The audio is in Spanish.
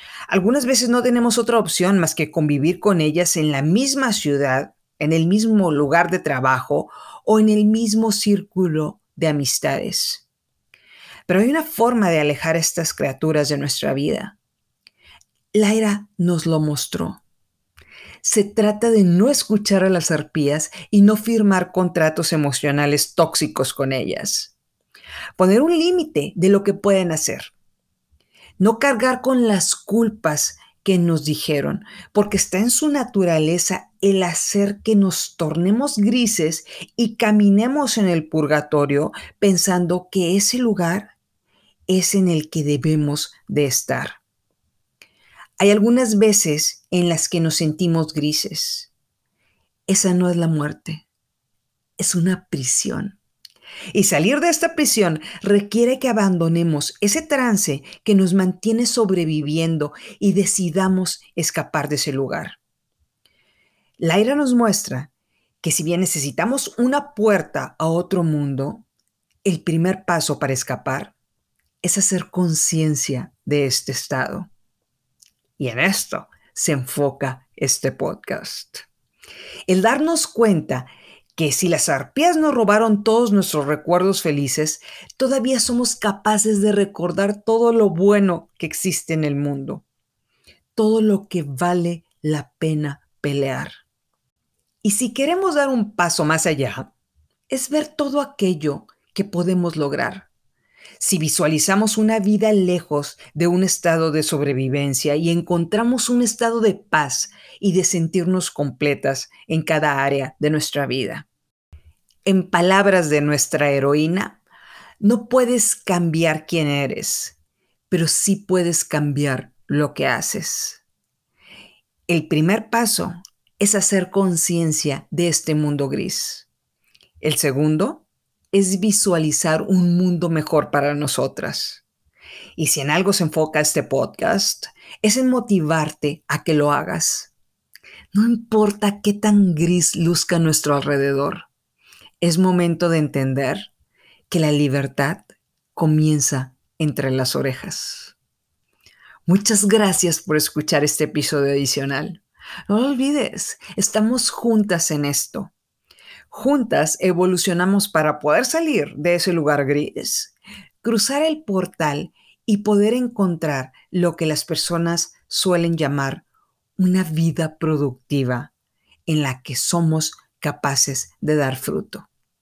Algunas veces no tenemos otra opción más que convivir con ellas en la misma ciudad, en el mismo lugar de trabajo o en el mismo círculo de amistades. Pero hay una forma de alejar a estas criaturas de nuestra vida. Laira nos lo mostró. Se trata de no escuchar a las arpías y no firmar contratos emocionales tóxicos con ellas. Poner un límite de lo que pueden hacer. No cargar con las culpas que nos dijeron, porque está en su naturaleza el hacer que nos tornemos grises y caminemos en el purgatorio pensando que ese lugar es en el que debemos de estar. Hay algunas veces en las que nos sentimos grises. Esa no es la muerte, es una prisión. Y salir de esta prisión requiere que abandonemos ese trance que nos mantiene sobreviviendo y decidamos escapar de ese lugar. La ira nos muestra que si bien necesitamos una puerta a otro mundo, el primer paso para escapar es hacer conciencia de este estado. Y en esto se enfoca este podcast. El darnos cuenta que si las arpías nos robaron todos nuestros recuerdos felices, todavía somos capaces de recordar todo lo bueno que existe en el mundo, todo lo que vale la pena pelear. Y si queremos dar un paso más allá, es ver todo aquello que podemos lograr si visualizamos una vida lejos de un estado de sobrevivencia y encontramos un estado de paz y de sentirnos completas en cada área de nuestra vida. En palabras de nuestra heroína, no puedes cambiar quién eres, pero sí puedes cambiar lo que haces. El primer paso es hacer conciencia de este mundo gris. El segundo es visualizar un mundo mejor para nosotras. Y si en algo se enfoca este podcast, es en motivarte a que lo hagas. No importa qué tan gris luzca a nuestro alrededor, es momento de entender que la libertad comienza entre las orejas. Muchas gracias por escuchar este episodio adicional. No lo olvides, estamos juntas en esto. Juntas evolucionamos para poder salir de ese lugar gris, cruzar el portal y poder encontrar lo que las personas suelen llamar una vida productiva en la que somos capaces de dar fruto.